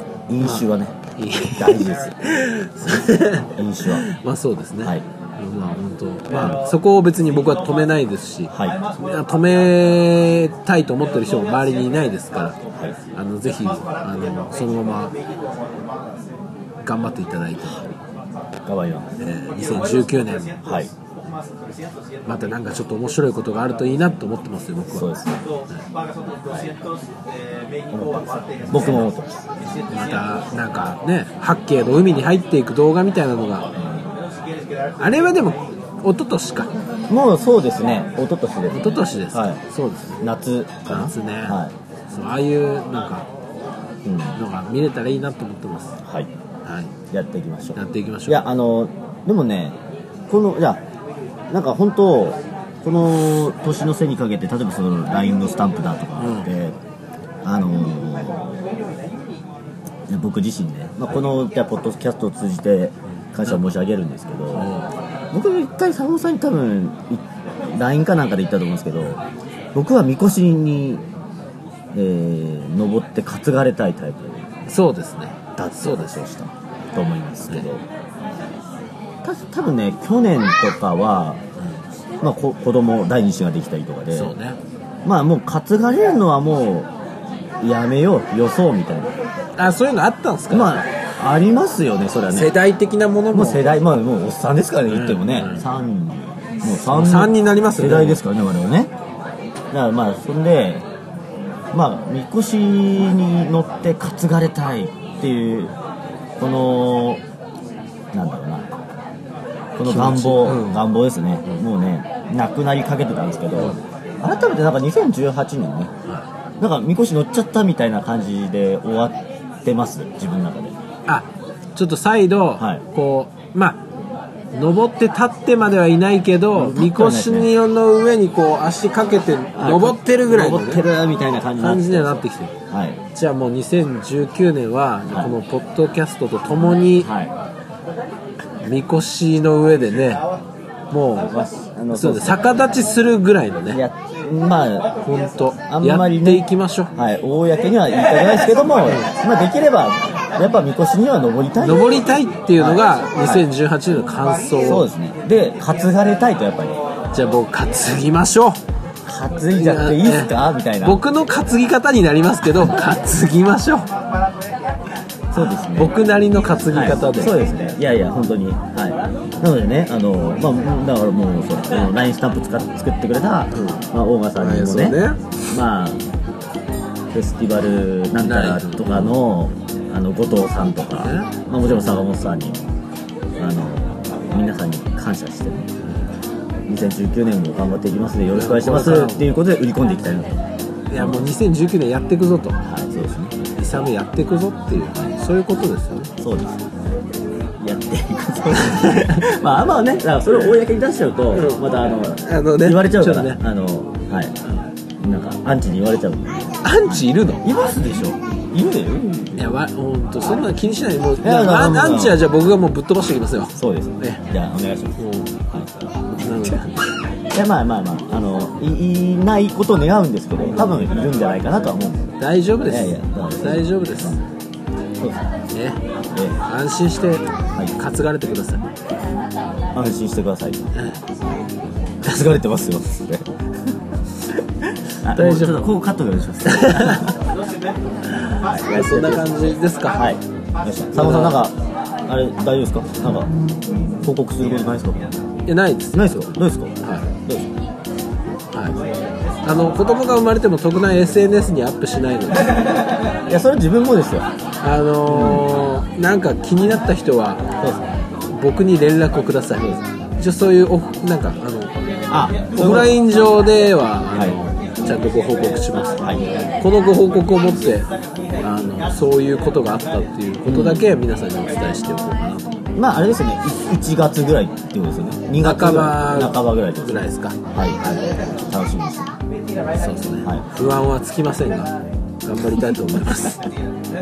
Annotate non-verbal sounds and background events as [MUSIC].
飲酒はねいい大事ですよ飲酒は [LAUGHS] まあそうですね、はいまあ本当まあそこを別に僕は止めないですし、はいは止めたいと思ってる人も周りにいないですから、いあのぜひあのそのまま頑張っていただいて、頑張りますえー2019年はいまたなんかちょっと面白いことがあるといいなと思ってますよ僕はそうですね僕も思ってますまたなんかね八景の海に入っていく動画みたいなのがあれはでも一昨年かもうそうですね一昨年で一す昨年です、はいそうですね夏かな夏ね、はそうああいうなんかい、うんのが見れたらいいなと思ってますはい、はいやっていきましょうやっていきましょういやあのでもねこのいやなんか本当この年の瀬にかけて例えばその LINE のスタンプだとかって、あのいや僕自身ね、まあ、このじゃあポッドキャストを通じて感謝を申し上げるんですけど、僕も一回佐野さんに多分い LINE かなんかで言ったと思うんですけど僕はみこしに、えー登って担がれたいタイプそうですねだってそうです話をしたと思いますけどた多分ね去年とかは、まあ、こ子供第二子ができたりとかでそうねまあもう担がれるのはもうやめようよそうみたいなあそういうのあったんですか、まあありますよねそれは世ね代的なものももう世代まあもうおっさんですからね言ってもねうん三もう三三になりますよね世代ですからね我々ねだからまあそんでまあみこしに乗って担がれたいっていうこのなんだろうなこの願気持望、ちうん願望ですね、もうねなくなりかけてたんですけど、改めてなんか2018年ね、なんかみこし乗っちゃったみたいな感じで終わってます自分の中であちょっと再度、はいこうまあ登って立ってまではいないけどうん立みってはこないでしすねの上にこう足かけて登ってるぐらいの、登ってね、るみたいな感じ感じにはななっっててきてるきてはいじゃあもう2019年ははいこのポッドキャストとともにはみこしの上でねもまああのうそうです逆立ちするぐらいのいいねやまあ本当あんやまっりねていきましょうはい公には言いたくないですけども、まあ、できればやっぱみこしには登りたい登りたいっていうのがはい2018年の感想、そうですねで担がれたいとやっぱりじゃあ僕担ぎましょう担いじゃっていいですかみたいな僕の担ぎ方になりますけど担ぎましょうそうですね僕なりの担ぎ方で、はいそうですねいやいや本当にはいなのでねあのまあだからもうそうこの LINE スタンプ使っ作ってくれた、まあ、大賀さんにもねはいまあフェスティバルなんたらとかのあの後藤さんとか、ねまあ、もちろん坂本さんにもあの皆さんに感謝して、ね、2019年も頑張っていきますのでよろしくお願いしますっていうことで売り込んでいきたいなとはいやもう2019年やっていくぞといそうですねイサムやっていくぞっていうそういうことですよねそうですやっていくぞ [LAUGHS] まあまあねだからそれを公に出しちゃうと、うんまたあのあのね言われちゃうからちょっとねあのはいなんかアンチに言われちゃうんでアンチいるのいますでしょいるよいやわほんとそんな気にしないでもうやいやアンまあまあアンチはじゃあ僕がもうぶっ飛ばしていきますよそうですねじゃあお願いしますもうはなのでいいやまあまあまああのいいないことを願うんですけど多分いるんじゃないかなとは思うんで大丈夫でいやいやまあす大丈夫ですそうですねねええ安心してい担がれてください安心してください担がれてますよつってあ大丈夫もうちょっとここカットでお願いしますいやそんな感じですかはいよっしゃ佐野さんなんかあれ大丈夫ですかなんか報告することないですかいやないですないですかどうですかはいどうですかはい、あの子供が生まれても特段 SNS にアップしないので、 [LAUGHS] いやそれは自分もですよあのーなんか気になった人はそうです僕に連絡をください一応そういうオフなんかあのあオフライン上では、あのはちゃんとご報告しますはいこのご報告をもってあのそういうことがあったっていうことだけ皆さんにお伝えしておこうかなとまああれですよねい1月ぐらいってことですよね2月半ぐらいば半ばぐらいってことぐでらいすでねすかはい、はい、楽しみですそうですね、はい不安はつきませんが頑張りたいと思います [LAUGHS]